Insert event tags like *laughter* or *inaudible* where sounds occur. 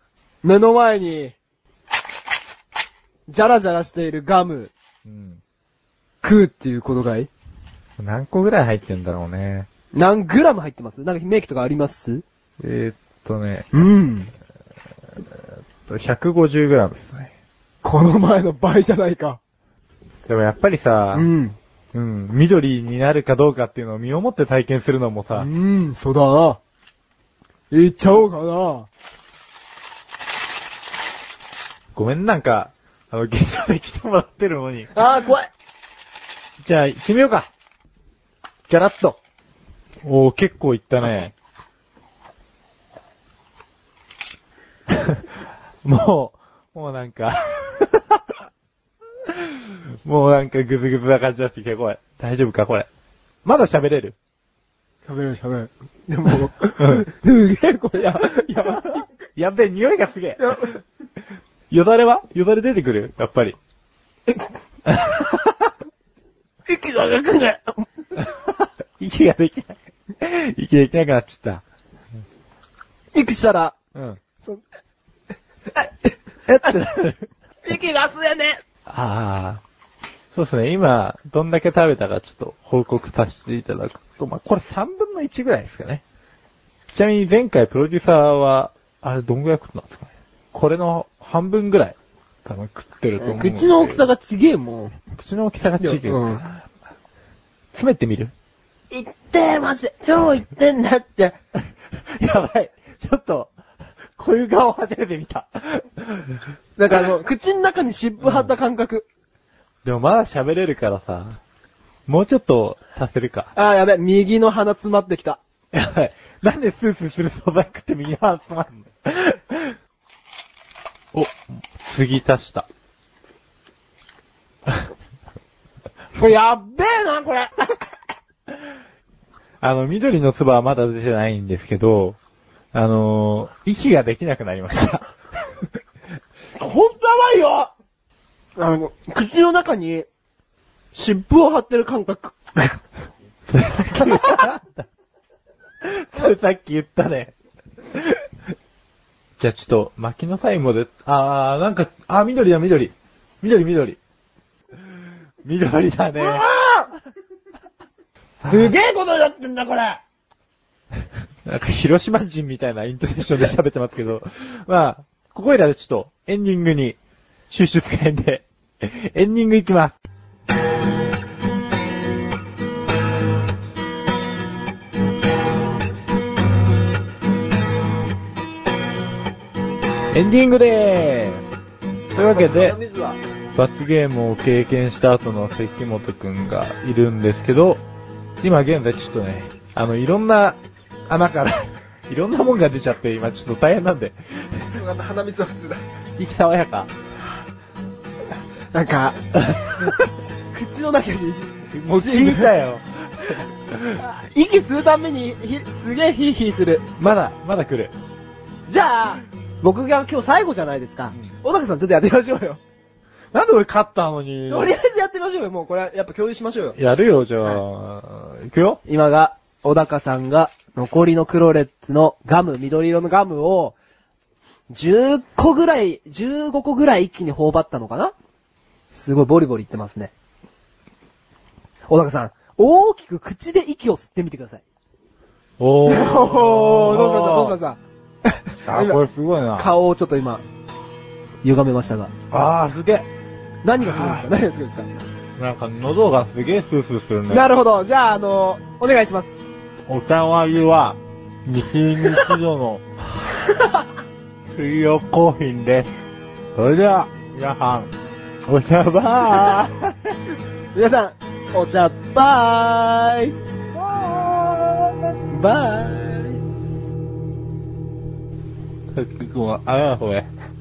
の、目の前に、じゃらじゃらしているガム、うん。食うっていうことがい何個ぐらい入ってんだろうね。何グラム入ってますなんかメイクとかありますえー、っとね、うん。 150g ですね。この前の倍じゃないか。でもやっぱりさ、うん。うん、緑になるかどうかっていうのを身をもって体験するのもうさ、ん、そうだな。いっちゃおうかな。ごめんなんか、あの、現状で来てもらってるのに。あー、怖い。じゃあ、決めようか。ガラッと。おー、結構いったね。 *laughs* もう、もうなんか、もうなんかグズグズな感じになってきて、これ。大丈夫か、これ。まだ喋れるやべえ、やべえ。でもうん、すげえ、これ、や、やばい。やっべえ、匂いがすげえ。やよだれはよだれ出てくるやっぱり。息が上がくね。息ができない。息できなくなっちゃっ息したら、た。 *laughs* うん。そえってなる。息が吸えねああ。そうですね。今、どんだけ食べたかちょっと報告させていただくと、まあ、これ3分の1ぐらいですかね。ちなみに前回プロデューサーは、あれどんぐらい食ったんですかね。これの半分ぐらい、多分食ってると思うんで。口の大きさがちげえもん。口の大きさが違う。うん詰めてみる言ってます。今日言ってんだって。 *laughs* やばい。ちょっと、こういう顔初めて見た。なんかあの、口の中に湿布貼った感覚。 *laughs* でもまだ喋れるからさ、もうちょっと足せるか。あー、やべえ、右の鼻詰まってきた。やばい。なんでスースーする素材食って右側集まんの *laughs* お、次足した。これやっべえな、これ。あの、緑の唾はまだ出てないんですけど、あのー、息ができなくなりました。 *laughs* ほんとやばいよあの、口の中に、湿布を貼ってる感覚。そ *laughs* れさっき言った。それさっき言ったね。じゃあちょっと、巻きの際もで、あー、なんか、あー、緑だ、緑。緑、緑。緑だね。すげえことになってんだ、これ。 *laughs* なんか広島人みたいなイントネーションで喋ってますけど、まあ、ここいらでちょっとエンディングに収集使えんで、 *laughs* エンディングいきます。エンディングでーす。というわけで、水は罰ゲームを経験した後の関本くんがいるんですけど、今現在ちょっとね、あの、いろんな穴から、 *laughs* いろんなもんが出ちゃって、今ちょっと大変なんで、鼻水は普通だ。息爽やか。なんか、 *laughs* 口の中に、もう聞いたよ。 *laughs* 息吸うために、ひすげえヒーヒーする。まだ、まだ来る。じゃあ、僕が今日最後じゃないですか。小高さんちょっとやってみましょうよ。なんで俺勝ったのに。とりあえずやってみましょうよ。もうこれはやっぱ共有しましょうよ。やるよ、じゃあ、いくよ。今が、小高さんが残りのクロレッツのガム、緑色のガムを、10個ぐらい、15個ぐらい一気に頬張ったのかなすごいボリボリいってますね。小高さん、大きく口で息を吸ってみてください。 *laughs* おー。どうしましたどうしましたあ、これすごいな。顔をちょっと今、歪めましたが。あー、すげえ。何がするんですか何がするんですかなんか喉がすげえスースーするね。なるほど。じゃあ、あの、お願いします。お茶割りは、西日常の、水曜コーヒーです。それでは、皆さん、お茶ばー皆さん、お茶、バーイバーイさっきくんは、あれだ、これ。